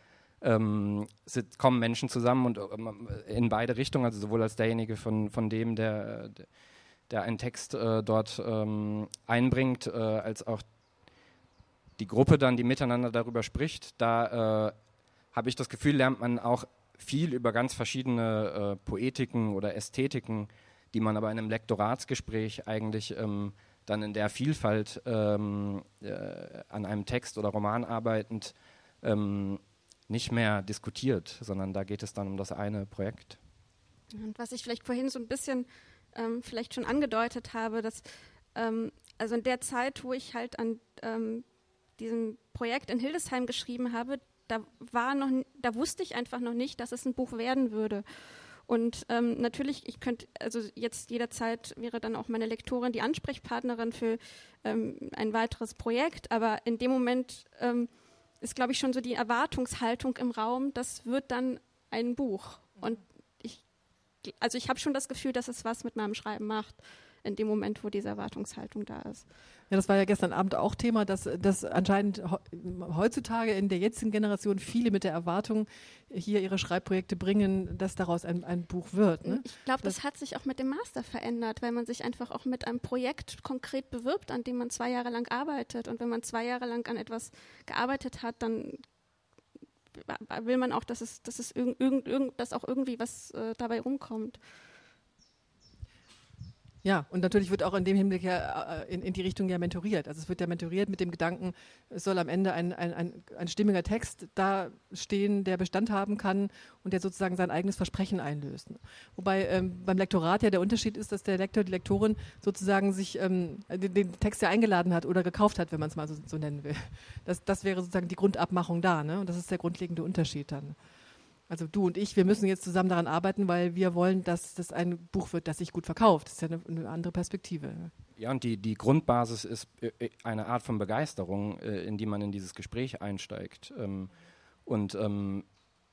ähm, sit, kommen Menschen zusammen und ähm, in beide Richtungen, also sowohl als derjenige von, von dem, der, der der einen Text äh, dort ähm, einbringt, äh, als auch die Gruppe dann, die miteinander darüber spricht. Da äh, habe ich das Gefühl, lernt man auch viel über ganz verschiedene äh, Poetiken oder Ästhetiken, die man aber in einem Lektoratsgespräch eigentlich ähm, dann in der Vielfalt ähm, äh, an einem Text oder Roman arbeitend ähm, nicht mehr diskutiert, sondern da geht es dann um das eine Projekt. Und was ich vielleicht vorhin so ein bisschen ähm, vielleicht schon angedeutet habe, dass ähm, also in der Zeit, wo ich halt an ähm, diesem Projekt in Hildesheim geschrieben habe, da war noch, da wusste ich einfach noch nicht, dass es ein Buch werden würde. Und ähm, natürlich, ich könnte, also jetzt jederzeit wäre dann auch meine Lektorin die Ansprechpartnerin für ähm, ein weiteres Projekt, aber in dem Moment ähm, ist, glaube ich, schon so die Erwartungshaltung im Raum, das wird dann ein Buch. Und also ich habe schon das Gefühl, dass es was mit meinem Schreiben macht, in dem Moment, wo diese Erwartungshaltung da ist. Ja, das war ja gestern Abend auch Thema, dass, dass anscheinend heutzutage in der jetzigen Generation viele mit der Erwartung hier ihre Schreibprojekte bringen, dass daraus ein, ein Buch wird. Ne? Ich glaube, das, das, hat sich auch mit dem Master verändert, weil man sich einfach auch mit einem Projekt konkret bewirbt, an dem man zwei Jahre lang arbeitet. Und wenn man zwei Jahre lang an etwas gearbeitet hat, dann will man auch, dass es, dass es irgend, irgend, dass auch irgendwie was äh, dabei rumkommt. Ja, und natürlich wird auch in dem Hinblick ja äh, in, in, die Richtung ja mentoriert. Also es wird ja mentoriert mit dem Gedanken, es soll am Ende ein, ein, ein, ein stimmiger Text da stehen, der Bestand haben kann und der sozusagen sein eigenes Versprechen einlöst. Wobei ähm, beim Lektorat ja der Unterschied ist, dass der Lektor, die Lektorin sozusagen sich ähm, den, den, Text ja eingeladen hat oder gekauft hat, wenn man es mal so, so, nennen will. Das, das wäre sozusagen die Grundabmachung da. Ne? Und das ist der grundlegende Unterschied dann. Also du und ich, wir müssen jetzt zusammen daran arbeiten, weil wir wollen, dass das ein Buch wird, das sich gut verkauft. Das ist ja eine, eine andere Perspektive. Ja, und die, die Grundbasis ist äh, äh, eine Art von Begeisterung, äh, in die man in dieses Gespräch einsteigt. Ähm, und ähm,